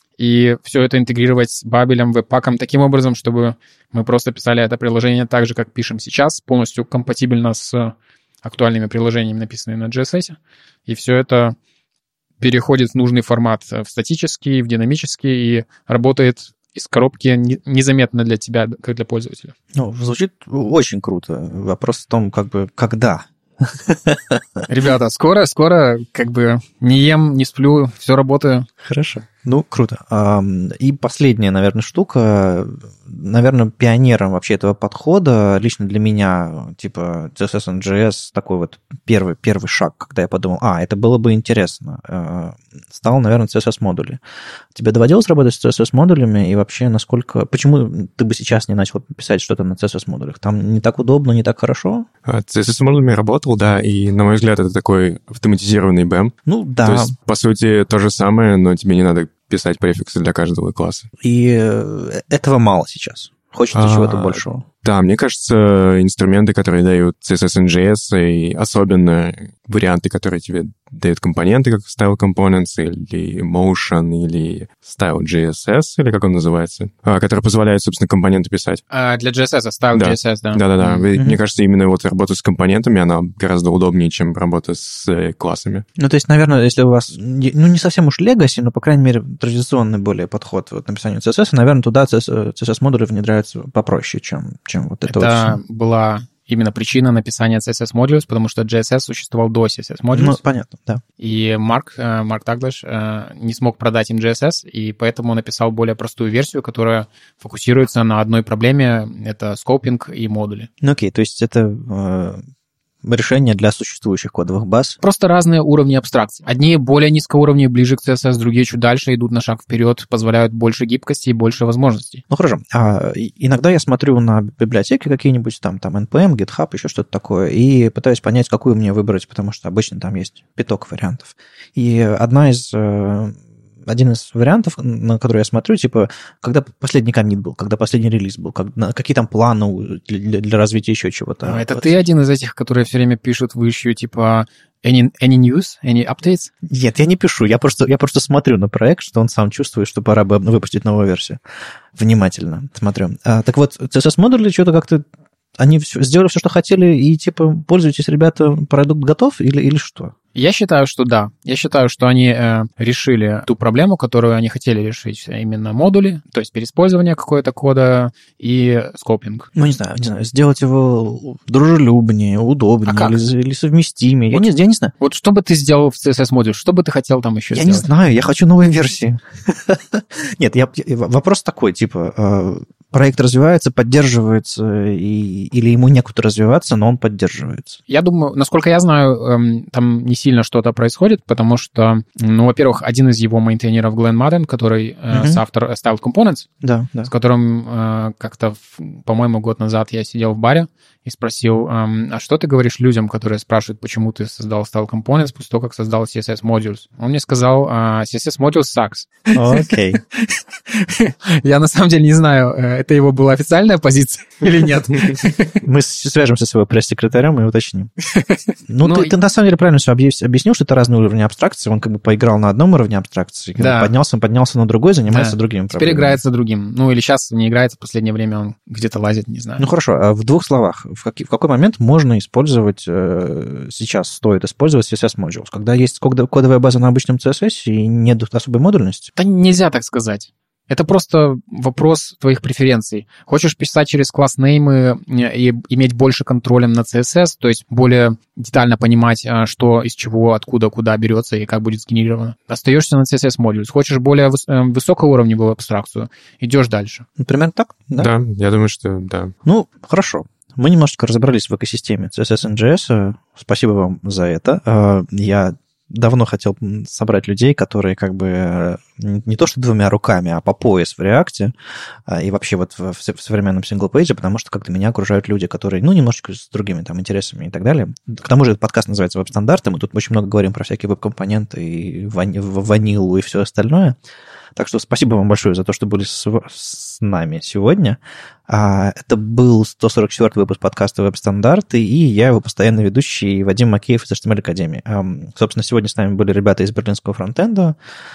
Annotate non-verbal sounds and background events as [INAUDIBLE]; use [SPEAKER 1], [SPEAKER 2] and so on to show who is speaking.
[SPEAKER 1] и все это интегрировать с бабелем, веб-паком таким образом, чтобы мы просто писали это приложение так же, как пишем сейчас, полностью компатибельно с актуальными приложениями, написанными на JSS. И все это переходит в нужный формат в статический, в динамический и работает из коробки незаметно для тебя, как для пользователя.
[SPEAKER 2] Ну, звучит очень круто. Вопрос в том, как бы, когда
[SPEAKER 1] Ребята, скоро, скоро, как бы не ем, не сплю, все работаю.
[SPEAKER 2] Хорошо. Ну, круто. И последняя, наверное, штука, наверное, пионером вообще этого подхода, лично для меня, типа CSS and JS, такой вот первый, первый шаг, когда я подумал, а, это было бы интересно, э, стал, наверное, CSS-модули. Тебе доводилось работать с CSS-модулями, и вообще насколько... Почему ты бы сейчас не начал писать что-то на CSS-модулях? Там не так удобно, не так хорошо?
[SPEAKER 3] CSS-модулями работал, да, и, на мой взгляд, это такой автоматизированный BEM.
[SPEAKER 2] Ну, да.
[SPEAKER 3] То есть, по сути, то же самое, но тебе не надо писать префиксы для каждого класса.
[SPEAKER 2] И э, этого мало сейчас. Хочется а, чего-то большего.
[SPEAKER 3] Да, мне кажется, инструменты, которые дают CSS and JS, и особенно варианты, которые тебе дают компоненты, как Style Components, или Motion, или Style JSS, или как он называется, а, которые позволяют, собственно, компоненты писать.
[SPEAKER 1] А для JSS, Style да. JSS, да.
[SPEAKER 3] Да-да-да. Mm-hmm. Мне кажется, именно вот работа с компонентами, она гораздо удобнее, чем работа с э, классами.
[SPEAKER 2] Ну, то есть, наверное, если у вас, ну, не совсем уж legacy, но, по крайней мере, традиционный более подход вот, написанию CSS, наверное, туда CSS-модули внедряются попроще, чем, чем вот это,
[SPEAKER 1] это вот была именно причина написания CSS Modules, потому что JSS существовал до CSS Modules. Ну,
[SPEAKER 2] понятно, да.
[SPEAKER 1] И Марк, э, Марк Таглиш э, не смог продать им JSS, и поэтому написал более простую версию, которая фокусируется на одной проблеме, это скопинг и модули.
[SPEAKER 2] Ну окей, то есть это решения для существующих кодовых баз.
[SPEAKER 1] Просто разные уровни абстракции. Одни более низкоуровневые, ближе к CSS, другие чуть дальше, идут на шаг вперед, позволяют больше гибкости и больше возможностей.
[SPEAKER 2] Ну хорошо. А, иногда я смотрю на библиотеки какие-нибудь, там, там NPM, GitHub, еще что-то такое, и пытаюсь понять, какую мне выбрать, потому что обычно там есть пяток вариантов. И одна из э, один из вариантов, на который я смотрю, типа, когда последний комит был, когда последний релиз был, как, какие там планы для, для развития еще чего-то.
[SPEAKER 1] А это вот. ты один из этих, которые все время пишут в issue, типа, any, any news, any updates?
[SPEAKER 2] Нет, я не пишу, я просто, я просто смотрю на проект, что он сам чувствует, что пора бы выпустить новую версию. Внимательно смотрю. А, так вот, CSS-модули что-то как-то они все, сделали все, что хотели, и типа пользуйтесь, ребята, продукт готов или, или что?
[SPEAKER 1] Я считаю, что да. Я считаю, что они э, решили ту проблему, которую они хотели решить, а именно модули, то есть переиспользование какого-то кода и скопинг.
[SPEAKER 2] Ну, не знаю, не знаю, сделать его дружелюбнее, удобнее а или, или совместимее. Вот, я, не, я не знаю.
[SPEAKER 1] Вот что бы ты сделал в CSS-модуле? Что бы ты хотел там еще
[SPEAKER 2] я
[SPEAKER 1] сделать?
[SPEAKER 2] Я не знаю, я хочу новые версии. [LAUGHS] Нет, вопрос такой, типа, э, проект развивается, поддерживается, и, или ему некуда развиваться, но он поддерживается?
[SPEAKER 1] Я думаю, насколько я знаю, эм, там не сильно что-то происходит, потому что, ну, во-первых, один из его мейнтейнеров, Глен Мадден, который mm-hmm. соавтор Styled Components,
[SPEAKER 2] да, да.
[SPEAKER 1] с которым э, как-то, по-моему, год назад я сидел в баре, и спросил, а что ты говоришь людям, которые спрашивают, почему ты создал Style Components после того, как создал CSS Modules? Он мне сказал, «А, CSS Modules sucks.
[SPEAKER 2] Окей. [LAUGHS]
[SPEAKER 1] Я на самом деле не знаю, э, это его была официальная позиция [LAUGHS] или нет.
[SPEAKER 2] Мы свяжемся с его пресс-секретарем и уточним. Ну, ну ты на самом деле правильно все объяснил, что это разные уровни абстракции. Он как бы поиграл на одном уровне абстракции, поднялся, поднялся на другой, занимается другими
[SPEAKER 1] проблемами. Теперь играется другим. Ну, или сейчас не играется, в последнее время он где-то лазит, не знаю.
[SPEAKER 2] Ну, хорошо, а в двух словах в, какой, в какой момент можно использовать, э, сейчас стоит использовать CSS Modules? Когда есть кодовая база на обычном CSS и нет особой модульности?
[SPEAKER 1] Да нельзя так сказать. Это просто вопрос твоих преференций. Хочешь писать через класс неймы и иметь больше контроля на CSS, то есть более детально понимать, э, что из чего, откуда, куда берется и как будет сгенерировано. Остаешься на CSS Modules. Хочешь более выс- э, высокоуровневую абстракцию, идешь дальше.
[SPEAKER 2] Примерно так?
[SPEAKER 3] Да? да, я думаю, что да.
[SPEAKER 2] Ну, хорошо. Мы немножечко разобрались в экосистеме CSS JS. Спасибо вам за это. А, я давно хотел собрать людей, которые как бы э, не то что двумя руками, а по пояс в реакте а, и вообще вот в, в современном синглпейдже, потому что как-то меня окружают люди, которые, ну, немножечко с другими там интересами и так далее. К тому же этот подкаст называется «Веб-стандарты», мы тут очень много говорим про всякие веб-компоненты и вани- ванилу и все остальное. Так что спасибо вам большое за то, что были с, с нами сегодня. А, это был 144 выпуск подкаста «Веб-стандарты», и я его постоянный ведущий Вадим Макеев из HTML Академии. А, собственно, сегодня с нами были ребята из берлинского фронтенда,